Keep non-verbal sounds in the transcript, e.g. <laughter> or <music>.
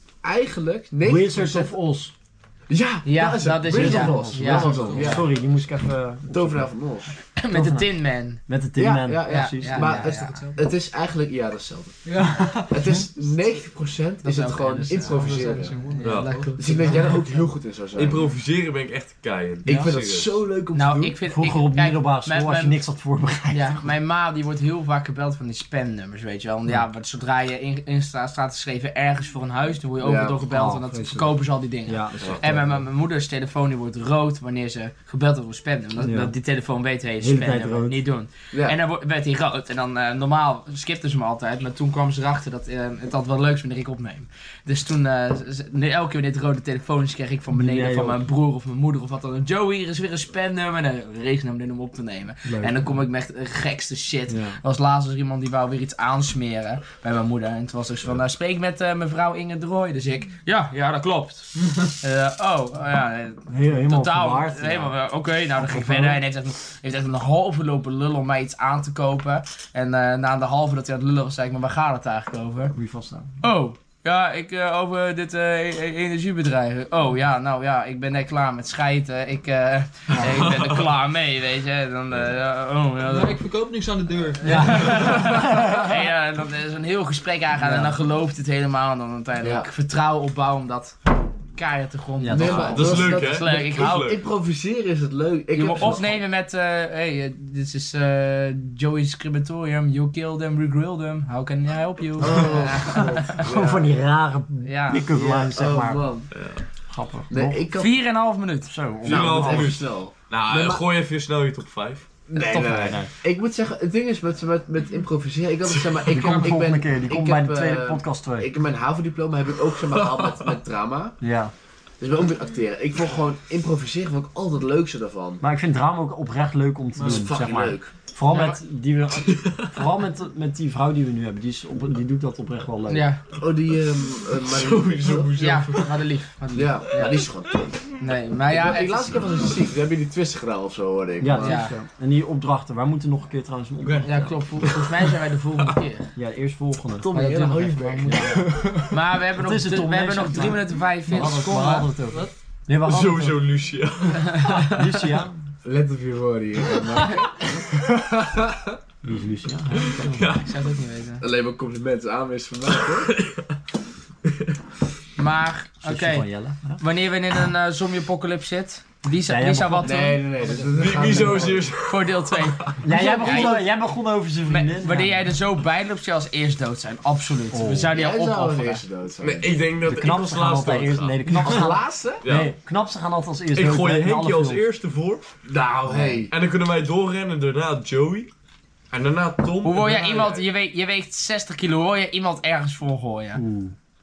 eigenlijk... 90% Wizards of Oz. Ja, Ja, het. dat is het, Wizard ja. of Oz. Ja. Dat was het, ja. Sorry, die moest ik even... Tovenaar van Oz. <laughs> met de Tin Man? Met de Tin Ja, Man. ja, ja. precies. Ja, maar ja, het, ja. het is eigenlijk, ja, dat is hetzelfde. Het is 90% is het gewoon improviseren. Ja. Dus ik denk dat jij daar ook heel goed in zou zijn. Improviseren ben ik echt keihard. ik vind het zo leuk om te Nou, doen. ik vind, Vroeger ik, op kijk, middelbare school, mijn- als je mijn- niks had voorbereid. Ja, mijn ma die wordt heel vaak gebeld van die spamnummers, weet je wel. Want ja, want zodra je in, in sta- staat geschreven ergens voor een huis, dan word je Ja. overal door gebeld Oh, en dat vreselijk. verkopen ze al die dingen. Ja, dat is echt... En mijn, mijn, mijn moeders telefoon die wordt rood wanneer ze gebeld wordt voor spamnummer. Dat, Ja. dat die telefoon weet, hé, hey, Hele tijd spamnummer, rood. niet doen. Ja. En dan wo- werd hij rood. En dan eh, normaal skipten ze me altijd. Maar toen kwamen ze erachter dat eh, het altijd wel leuk is wanneer ik opneem. Dus toen, eh, z- z- nee, elke keer wanneer het rode telefoons kreeg ik van beneden Nee, van joh. mijn broer of mijn moeder of wat dan ook. Joe, hier is weer een spamnummer. En dan regen hem in om op te nemen. Leuk. En dan kom ik met echt de gekste shit. Ja. Er was laatst was er iemand die wou weer iets aansmeren bij mijn moeder. En het was dus van, nou spreek met eh, mevrouw Inge Drooy. Dus ik, ja, ja, dat klopt. <laughs> Eh, oh, oh, ja, eh, Heel, helemaal totaal. verwaard. ja. helemaal, eh, Oké, nou dan ging ik verder. En heeft echt, een- heeft echt een halve lopen lullen om mij iets aan te kopen. En eh, na de halve dat hij aan het lullen was, zei ik, maar waar gaat het eigenlijk over? Moet je vaststaan. Oh, ja, ik eh, over dit eh, e- e- energiebedrijf. Oh ja, nou ja, ik ben net klaar met schijten. <laughs> Ik, eh, ik ben er klaar mee, weet je. Dan, eh, ja, oh, ja, dat- Nou, ik verkoop niks aan de deur. en <laughs> ja, dan is een heel gesprek aangaan en dan gelooft het helemaal. En dan uiteindelijk Ja. vertrouwen opbouwen om dat keihard te grond Ja, te Nee, gaan. maar Dat is leuk, Dat is hè? leuk, ik Dat is hou. leuk. Improviseren is het leuk. Ik Je heb dus moet opnemen met, eh hey, eh, dit is eh Joey's Crematorium, you kill them, regrill them, how can I help you? Oh, Gewoon van die rare <laughs> ja, pick-up lines, zeg Oh, maar. man. Grappig. Nee, Nog- ik kan... vier en een half minuut. Zo, om- Nou, Nou, half even uur. snel. Nou, Nee, eh, maar- gooi even snel je top <laughs> 5. Nee, Toch nee, wel, nee. nee. Ik moet zeggen, het ding is met, met, met improviseren. Ik had het zeg maar, <laughs> Die ik, komt kom, de ik volgende ben. keer. ik Die komt bij heb, de tweede eh, podcast 2. Ik, mijn HAVO-diploma heb ik ook zeg maar gehaald <laughs> met, met drama. ja. Dus ik ben ook met acteren. Ik vond gewoon improviseren vond ik altijd het leukste daarvan. Maar ik vind drama ook oprecht leuk om te Dat is doen, zeg fucking maar. leuk. Vooral, Ja, met, die we, vooral met, met die vrouw die we nu hebben. Die, is op, die doet dat oprecht wel leuk. Ja, Oh, die... ehm <laughs> eh, maar- ja, hadden lief. hadden lief. Ja, maar die is gewoon top. Nee, maar ja, ik, ik, echt- laatste keer was ik ziek. We hebben die twist gedaan of zo, hoorde ik. Ja, Maar- dat is zo. En die opdrachten. Waar moeten we nog een keer trouwens een opdracht? ja, klopt. Vol- Volgens mij zijn wij de volgende keer. Ja, eerst <laughs> volgende. Tommy, Maar dat en doen dan we hou je nog bek. even, maar we moeten- <laughs> Maar we hebben nog, is het drie- om we hebben mee, nog zeg 3 maar. minuten We hadden 45 het- we hadden seconden. het over. Wat? Nee, we hadden het <laughs> Sowieso Lucia. over. Lucia. Let op je woorden hier. maar- Wie is Lucia? Ik zou het ook niet weten. <laughs> Alleen maar complimenten aan is van mij, hoor. Maar, oké. Zusje van Jelle. Ja. Wanneer we in een eh, zombie-apocalypse zit, wie zou, Ja, wie jij zou mag wat doen Nee, nee, nee. Dus, dat Wie, gaan wie we- zo zeer voor deel 2? Ja, jij begon, Jij- o- jij begon over zijn vriendin. Wanneer Ja. jij dus- er zo bij loopt, zou je als eerst dood zijn. Absoluut. Oh. We zouden Jij jou zou als opofferen. eerste dood zijn. Nee, ik denk dat De ik als knapste gaan laatste altijd eerst. doodga. Nee, de knapste De gaan, laatste? Ja. nee, de knapste gaan altijd als eerste. Ik dood, hè, gooi in alle Henkie als films. eerste voor. Nou, hey. En dan kunnen wij doorrennen. Daarna Joey. En daarna Tom. Hoe wil en jij daarna iemand, jij. je, weegt, je weegt 60 kilo, wil je iemand ergens voor gooien? Oeh.